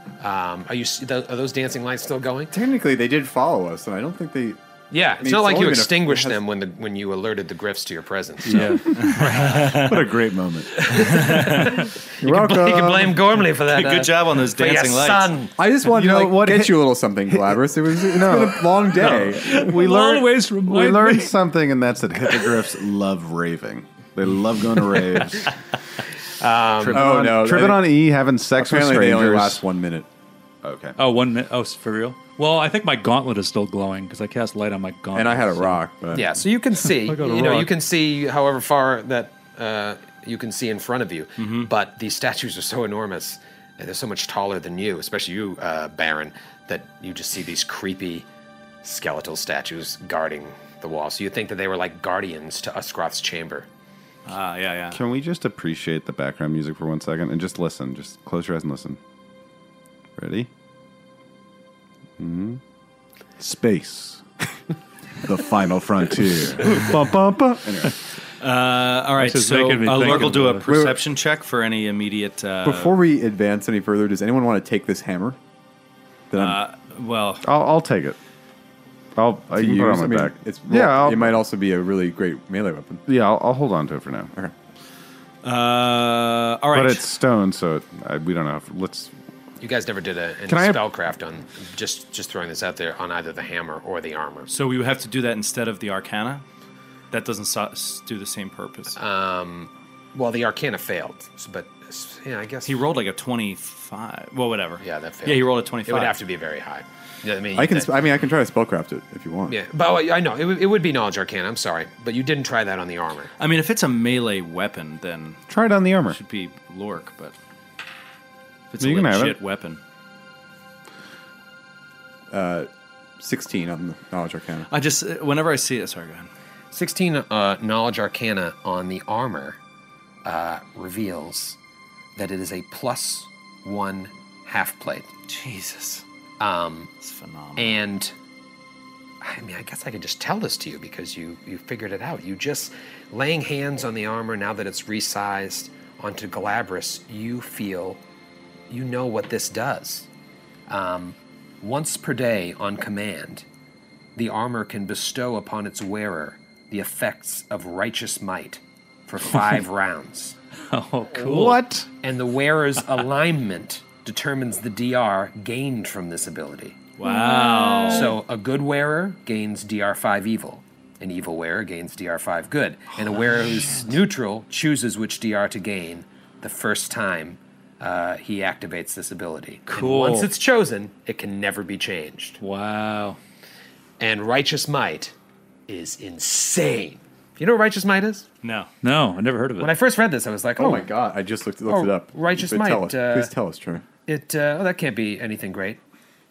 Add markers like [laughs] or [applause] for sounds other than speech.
Um, are you s- th- are those dancing lights still going? Technically, they did follow us, and I don't think they. Yeah, it's mean, not it's like only you been a- extinguished them when the when you alerted the griffs to your presence. So. Yeah, What a great moment. You, can, bl- you can Welcome. blame Gormley for that. Good job on those for your dancing lights. son. I just wanted You know to like, what? get you a little something, Glabrous. It was it's been a long day. [laughs] We learn- learned always remind we learned me. something, and that's [laughs] that hippogriffs love raving. They love going [laughs] to raves. Um, tripping Oh, on, no, tripping they- on E, having sex with Apparently, strangers. they only last one minute. Okay. Oh, one minute. Oh, s- for real? Well, I think my gauntlet is still glowing because I cast light on my gauntlet. And I had a so- rock, but Yeah, so you can see. I got a you know, you rock. can see however far that uh, you can see in front of you. But these statues are so enormous, and they're so much taller than you, especially you, uh, Baron, that you just see these creepy skeletal statues guarding the wall. So you think that they were like guardians to Usgroth's chamber. Ah, yeah, yeah. Can we just appreciate the background music for one second and just listen? Just close your eyes and listen. Ready? Mm-hmm. Space. the final frontier. Bum, bum, bum. Anyway, Uh, all right, This is so making me uh, think Lurk will do about a it. perception check for any immediate. Uh, Before we advance any further, does anyone want to take this hammer? That I'm uh, well, I'll, I'll take it. I'll I to can put it use? on my I mean, back. It's, yeah, I'll, it might also be a really great melee weapon. yeah. I'll, I'll hold on to it for now. uh, all right. But it's stone, so it, I, we don't know. If, let's. You guys never did a, any Can I- spellcraft on just just throwing this out there on either the hammer or the armor. so we would have to do that instead of the Arcana. That doesn't so- s- do the same purpose. Well, the arcana failed, so- but yeah, I guess he rolled like a twenty-five. Well, whatever. Yeah, that failed. Yeah, he rolled a twenty-five. It would have to be very high. Yeah, I mean, I can. that- sp I mean, I can try to spellcraft it if you want. Yeah, but oh, I- I know it, would- it would be knowledge arcana. I'm sorry, but you didn't try that on the armor. I mean, if it's a melee weapon, then Try it on the armor. it should be Lork. But if it's You a can have legit it. weapon, Sixteen on the knowledge arcana. I just uh, whenever I see it. Sorry, go ahead. 16 uh, knowledge arcana on the armor uh, reveals that it is a plus one half plate. Jesus, Um, it's phenomenal. and I mean, I guess I could just tell this to you because you you figured it out. You just laying hands on the armor now that it's resized onto Galabras. You feel, you know what this does. Um, once per day on command, the armor can bestow upon its wearer the effects of righteous might for five rounds Oh, cool. What? and the wearer's [laughs] alignment determines the DR gained from this ability. Wow. So a good wearer gains DR5 evil. An evil wearer gains DR5 good. And a wearer who's neutral chooses which DR to gain the first time uh, he activates this ability. Cool. once it's chosen, it can never be changed. Wow. And Righteous Might is insane. You know what Righteous Might is? no, No, I never heard of it. When I first read this, I was like, oh, Oh my god! I just looked, looked Oh, it up. righteous But Tell us, might, uh, please tell us, Troy. It uh, oh, that can't be anything great.